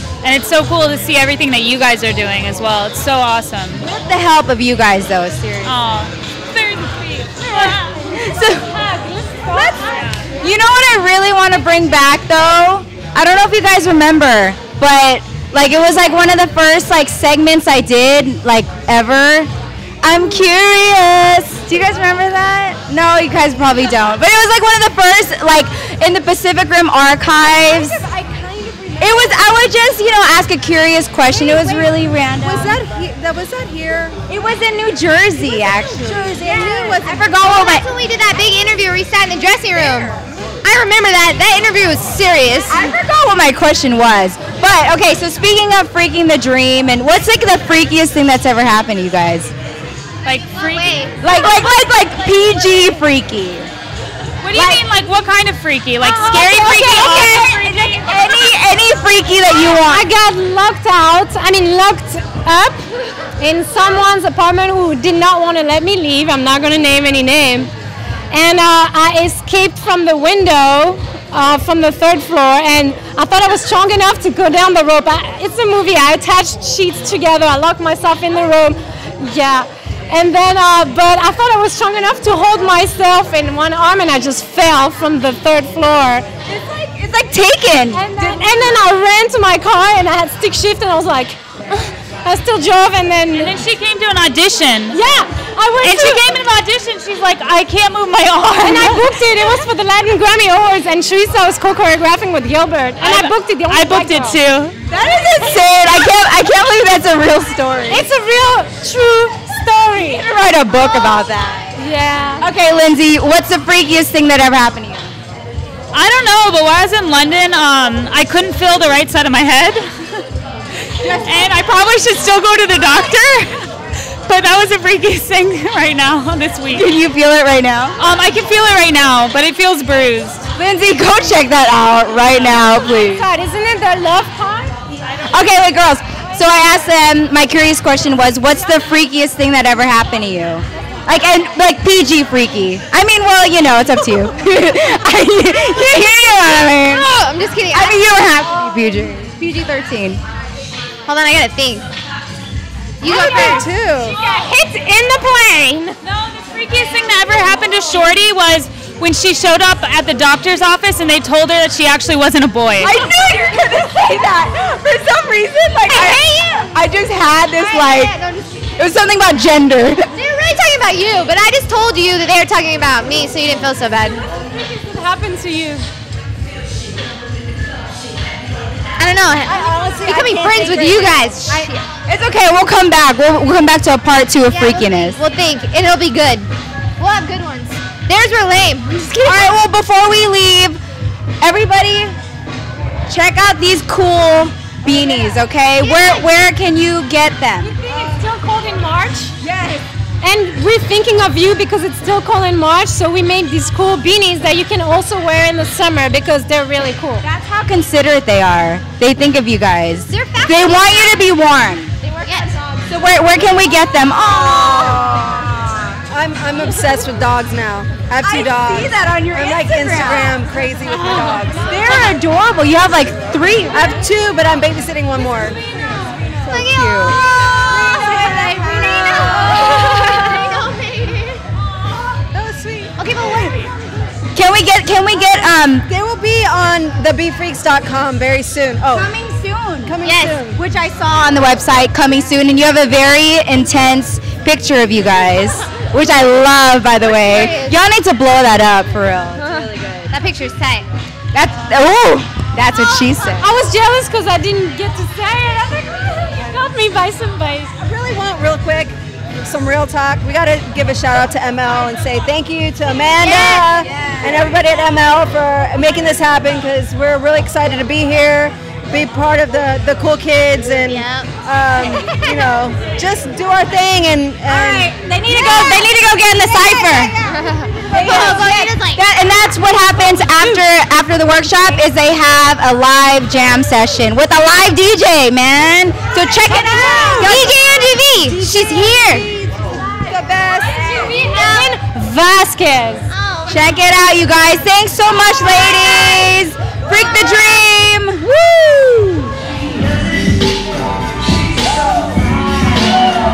and it's so cool to see everything that you guys are doing as well. It's so awesome. With the help of you guys though, seriously. Oh, sweet. So, you know what I really want to bring back though? I don't know if you guys remember, but like it was like one of the first like segments I did like ever. I'm curious. Do you guys remember that? No, you guys probably don't. But it was like one of the first like in the Pacific Rim archives. It was I would just, you know, ask a curious question. It was really random. Was that he- that was that here? It was in New Jersey actually. New Jersey. I knew was. I forgot what That's when we did that big interview where we sat in the dressing room. I remember that. That interview was serious. I forgot what my question was. But okay, so speaking of freaking the dream, and what's like the freakiest thing that's ever happened to you guys? Like freaky. Like like like like PG freaky. What do you mean? Like what kind of freaky? Like Oh, scary okay, freaky? okay, okay. freaky? Any any freaky that you want. I got locked out. I mean, locked up in someone's apartment who did not want to let me leave. I'm not gonna name any name. And uh, I escaped from the window uh, from the third floor, and I thought I was strong enough to go down the rope. I, it's a movie. I attached sheets together. I locked myself in the room. Yeah. And then, uh, but I thought I was strong enough to hold myself in one arm, and I just fell from the third floor. It's like it's like taken. And then, and then I ran to my car and I had stick shift and I was like, I still drove and then, And then she came to an audition. yeah, I went And to, she came to an audition. She's like, I can't move my arm. and I booked it. It was for the Latin Grammy Awards and Teresa was co-choreographing with Gilbert and I, booked it. The only I booked it girl. too. That is insane. I can't I can't believe that's a real story. It's a real, true story. to write a book about that. Yeah. Okay, Lindsay, what's the freakiest thing that ever happened to you? I don't know, but while I was in London, um, I couldn't feel the right side of my head. and I probably should still go to the doctor. But that was the freakiest thing right now this week. Can you feel it right now? Um, I can feel it right now, but it feels bruised. Lindsay, go check that out right now, please. God, isn't it the love part? Okay, wait, girls. So I asked them. My curious question was, "What's the freakiest thing that ever happened to you?" Like and like PG freaky. I mean, well, you know, it's up to you. I, you, you know what I mean. Oh, I'm just kidding. I mean, you don't have to be PG. PG thirteen. Hold on, I gotta think. You go I think first. too. Hit in the plane. No, the freakiest thing that ever happened to Shorty was when she showed up at the doctor's office and they told her that she actually wasn't a boy. I knew you were gonna say that. For some reason, like I, hate you. I just had this like Yeah, it was something about gender. They were really talking about you, but I just told you that they were talking about me, so you didn't feel so bad. What happened to you? I don't know. honestly, Becoming I can't friends with you guys. Shit. It's okay. We'll come back. We'll, we'll come back to a part two of Yeah, freakiness. We'll think, and it'll be good. We'll have good ones. Theirs were lame. I'm just kidding. All right. Well, before we leave, everybody, check out these cool beanies. Okay. Where where can you get them? You think it's still cold in March? Yes. And we're thinking of you because it's still cold in March, so we made these cool beanies that you can also wear in the summer because they're really cool. That's how considerate they are. They think of you guys. They're. They want you to be warm. They work yes. So where where can we get them? Oh. I'm, I'm obsessed with dogs now. I have two dogs. I see that on your I'm like Instagram. Instagram crazy with my dogs. They're adorable. You have like three. I have two, but I'm babysitting one more. Look at That was sweet. Okay, but what? Can we get can we get um They will be on thebeatfreaks.com very soon. Oh, coming soon? coming Yes. soon. Which I saw on the website coming soon and you have a very intense picture of you guys, which I love by the way. There it is. Y'all need to blow that up for real. That picture's tight. That's oh, that's what she said. I was jealous because I didn't get to say it. I was like, oh, you got me by somebody. I really want, real quick, some real talk. We got to give a shout out to ML and say thank you to Amanda and everybody at ML for making this happen because we're really excited to be here, be part of the, the cool kids, and Yep. um, you know, just do our thing. And, and They need to go. They need to go get in the cipher. That, and that's what happens after after the workshop is they have a live jam session with a live DJ, man. So check it out. DJ Angie V. She's here. the best. Vasquez. Oh. Check it out, you guys. Thanks so much, ladies. Freak the dream.